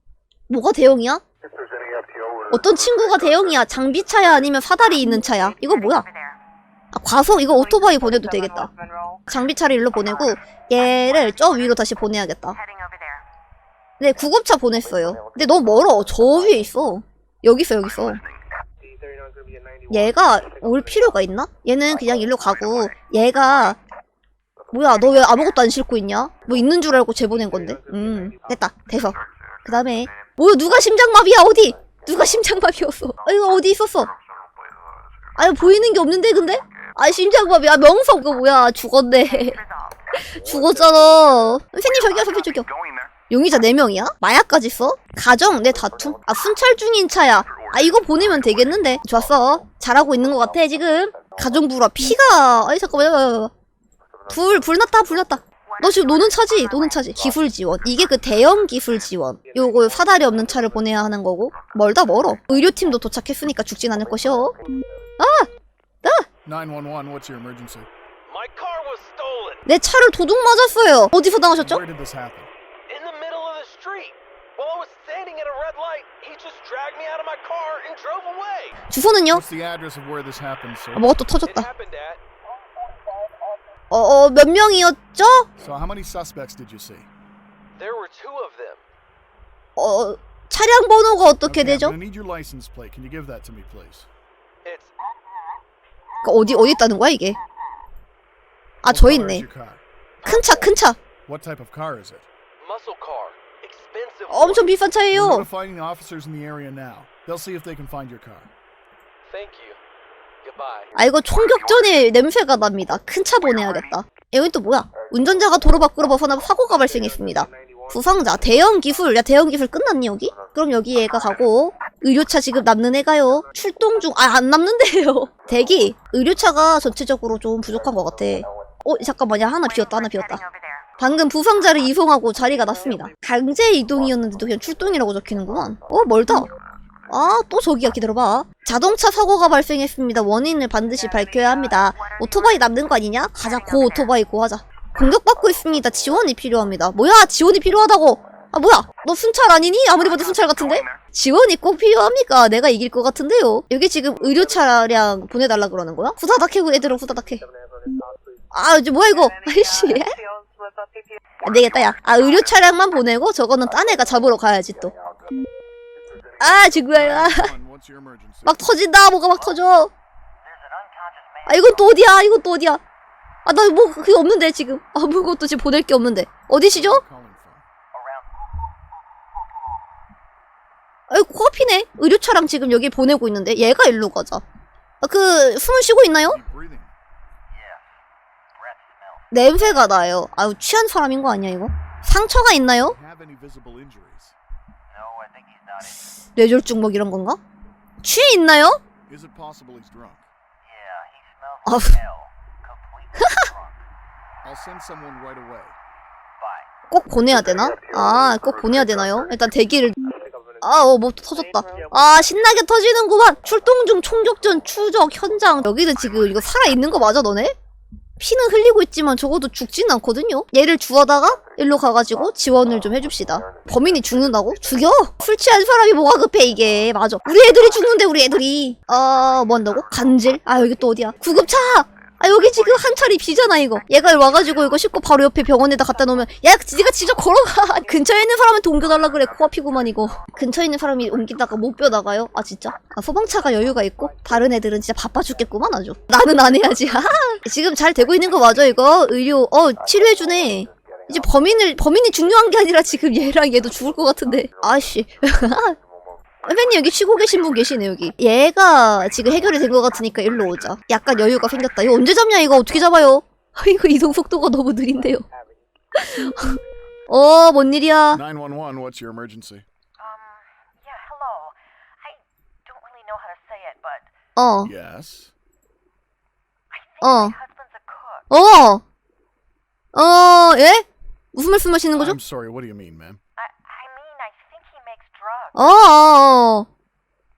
뭐가 대형이야? 어떤 친구가 대형이야? 장비차야? 아니면 사다리 있는 차야? 이거 뭐야? 아, 과속? 이거 오토바이 보내도 되겠다. 장비차를 일로 보내고 얘를 저 위로 다시 보내야겠다. 네, 구급차 보냈어요. 근데 너무 멀어. 저 위에 있어. 여기 있어, 여기 있어. 얘가 올 필요가 있나? 얘는 그냥 일로 가고 얘가 뭐야, 너 왜 아무것도 안 싣고 있냐? 뭐 있는 줄 알고 쟤 보낸 건데. 음, 됐다. 돼서. 그 다음에 뭐야, 누가 심장마비야? 어디? 누가 심장마비 였어? 아, 이거 어디 있었어? 아니, 보이는 게 없는데, 근데? 아, 심장마비. 아, 명성 그거 뭐야. 죽었네. 죽었잖아. 선생님, 저기요, 선생님, 저기요. 용의자 4명이야? 마약까지 써? 가정 내 다툼? 아 순찰 중인 차야 아 이거 보내면 되겠는데 좋았어 잘하고 있는 것 같아 지금 가정 불화 피가 아니 잠깐만 불 불 났다 불 났다 너 지금 노는 차지 노는 차지 기술 지원 이게 그 대형 기술 지원 요거 사다리 없는 차를 보내야 하는 거고 멀다 멀어 의료팀도 도착했으니까 죽진 않을 것이오 911, what's your emergency? My car was stolen 내 차를 도둑 맞았어요 어디서 당하셨죠? Where did this happen? in the middle of the street. While I was standing at a red light, he just dragged me out of my car and drove away. 주소는요? What's the address of where this happened, sir? 아, 뭐가 또 It 터졌다 happened at 어 어 몇 명이었죠? So how many suspects did you see? there were two of them. 어 차량 번호가 어떻게 Okay, I'm 되죠? gonna need your license plate. Can you give that to me, please? It's 그러니까 어디 어디 있다는 거야 이게? 아 What 저 color is 있네. your car? 큰 차 큰 차. What type of car is it? muscle car, expensive. expensive. 엄청 비싼 We're 차예요. notifying the officers in the area now. They'll see if they can find your car. Thank you. 아 이거 총격전에 냄새가 납니다. 큰 차 보내야겠다. 여기 또 뭐야? 운전자가 도로 밖으로 벗어나 사고가 발생했습니다. 부상자 대형 기술 야 대형 기술 끝났니 여기? 그럼 여기 얘가 가고 의료차 지금 남는 애가요 출동 중 아 안 남는데요 대기 의료차가 전체적으로 좀 부족한 것 같아 어 잠깐만요 하나 비었다 하나 비었다 방금 부상자를 이송하고 자리가 났습니다 강제 이동이었는데도 그냥 출동이라고 적히는구만 어 멀다 아 또 저기야 기다려봐. 자동차 사고가 발생했습니다. 원인을 반드시 밝혀야 합니다. 오토바이 남는 거 아니냐? 가자 고 오토바이 고 하자. 공격받고 있습니다. 지원이 필요합니다. 뭐야 지원이 필요하다고. 아 뭐야 너 순찰 아니니? 아무리 봐도 순찰 같은데? 지원이 꼭 필요합니까? 내가 이길 것 같은데요. 여기 지금 의료 차량 보내달라 그러는 거야? 후다닥 해고 애들은 후다닥 해 아 이제 뭐야 이거? 아이씨. 안 되겠다 야 아 의료 차량만 보내고 저거는 딴 애가 잡으러 가야지 또 아 지구야. 911, what's your emergency? 막 터진다 뭐가 막 터져. 아 이건 또 어디야? 이건 또 어디야? 아 나 뭐 그게 없는데 지금. 아무것도 지금 보낼 게 없는데. 어디시죠? 아이 코앞이네. 의료차랑 지금 여기 보내고 있는데. 얘가 일로 가자. 아, 그 숨을 쉬고 있나요? 냄새가 나요. 아유 취한 사람인 거 아니야 이거? 상처가 있나요? 뇌졸중 뭐 이런 건가? 취해 있나요? 아. 꼭 보내야 되나? 아, 꼭 보내야 되나요? 일단 대기를. 아, 어, 뭐 터졌다. 아, 신나게 터지는구만. 출동 중 총격전 추적 현장. 여기는 지금 이거 살아 있는 거 맞아, 너네? 피는 흘리고 있지만 적어도 죽진 않거든요? 얘를 주워다가 일로 가가지고 지원을 좀 해줍시다. 범인이 죽는다고? 죽여! 술 취한 사람이 뭐가 급해, 이게. 맞아. 우리 애들이 죽는데, 우리 애들이. 아, 뭐 한다고? 간질? 아, 여기 또 어디야? 구급차! 아 여기 지금 한 차리 비잖아 이거. 얘가 와가지고 이거 싣고 바로 옆에 병원에다 갖다 놓으면 야 니가 직접 걸어가 근처에 있는 사람한테 옮겨달라 그래 코앞이구만 이거. 근처에 있는 사람이 옮기다가 못 뼈나가요? 아 진짜? 아 소방차가 여유가 있고 다른 애들은 진짜 바빠 죽겠구만 아주. 나는 안 해야지. 지금 잘 되고 있는 거 맞아 이거? 의료 어 치료해주네. 이제 범인을 범인이 중요한 게 아니라 지금 얘랑 얘도 죽을 것 같은데. 아씨 선배님 여기 쉬고 계신 분 계시네 여기 얘가 지금 해결이 된 것 같으니까 일로 오자 약간 여유가 생겼다 이거 언제 잡냐 이거 어떻게 잡아요 이거 이동 속도가 너무 느린데요 어 뭔 일이야 911, what's your emergency? Um, yeah, hello. I don't really know how to say it, but 어 Yes. I think 어. my husband's a cook. 어, 어, 예? 무슨 말씀 하시는 거죠? I'm sorry, what do you mean, ma'am? 어.